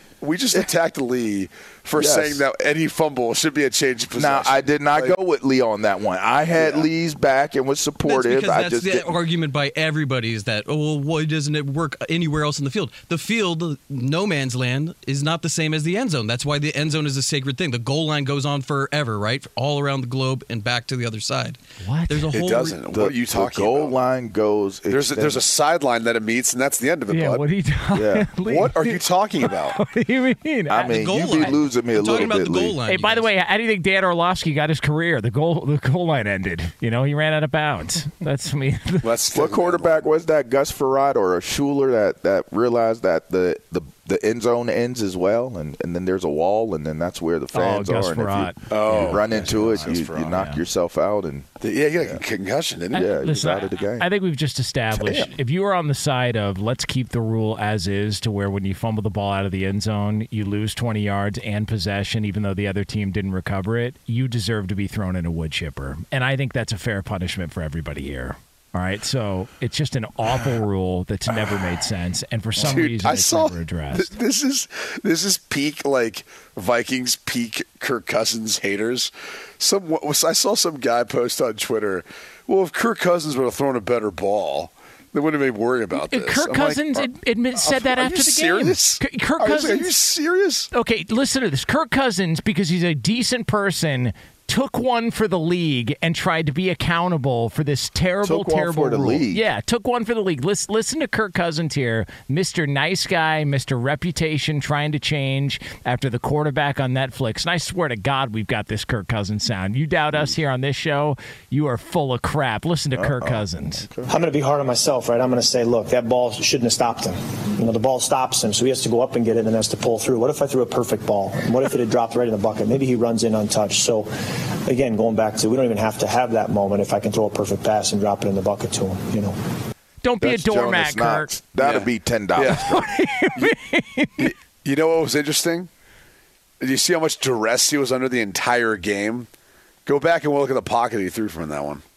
We just attacked Lee for Yes. saying that any fumble should be a change of Now. I did not Like, go with Lee on that one. I had Yeah. Lee's back and was That's supportive. because I that's just the didn't- argument by everybody is that, oh, well, why doesn't it work anywhere else in the field? The field, no man's land, is not the same as the end zone. That's why the end zone is a sacred thing. The goal line goes on forever, right? All around the globe and back to the other side. What? There's a whole. It doesn't. the, what are you the talking goal about? line goes. There's a, there's a sideline that it meets, and that's the end of it. yeah, bud. what are you talking Yeah. Lee? What are you talking about? What do you mean? I mean, goal you be line. losing me a I'm talking little about bit, the goal Lee. line. Hey, by the way, how do you think Dan Orlovsky got his career? The goal, the goal line ended. You know, he ran out of bounds. That's me. mean, What quarterback was that? Gus Frerotte or a Shuler that, that realized that the the the end zone ends as well, and, and then there's a wall, and then that's where the oh, fans Gus are. And Frerotte. if you, Oh, you run into it, you, Gus you knock yeah. yourself out, and Yeah, you got a concussion, didn't he? yeah, he was Listen, out of the game. I think we've just established Damn. if you are on the side of let's keep the rule as is to where when you fumble the ball out of the end zone, you lose 20 yards and possession, even though the other team didn't recover it, you deserve to be thrown in a wood chipper. And I think that's a fair punishment for everybody here. All right. So it's just an awful rule that's never made sense. And for some Dude, reason, I it's saw never addressed. th- this is this is peak like Vikings peak Kirk Cousins haters. Some I saw some guy post on Twitter. Well, if Kirk Cousins would have thrown a better ball, they wouldn't have been worried about this. Kirk I'm like, Cousins are- admit, said that after the serious? game. Kirk Cousins. Are you serious? Okay, listen to this. Kirk Cousins, because he's a decent person, took one for the league and tried to be accountable for this terrible, Took one terrible for the rule. league. Yeah, took one for the league. Listen, listen to Kirk Cousins here, Mister Nice Guy, Mister Reputation, trying to change after the quarterback on Netflix. And I swear to God, we've got this Kirk Cousins sound. You doubt us mm. here on this show, you are full of crap. Listen to Kirk Cousins. I'm going to be hard on myself, right? I'm going to say, look, that ball shouldn't have stopped him. You know, the ball stops him, so he has to go up and get it and has to pull through. What if I threw a perfect ball? What if it had dropped right in the bucket? Maybe he runs in untouched. So, again, going back to, we don't even have to have that moment if I can throw a perfect pass and drop it in the bucket to him, you know. Don't be That's a doormat, Kirk. That'd Yeah. be ten dollars. you, you know what was interesting? Did you see how much duress he was under the entire game? Go back and we'll look at the pocket he threw from that one.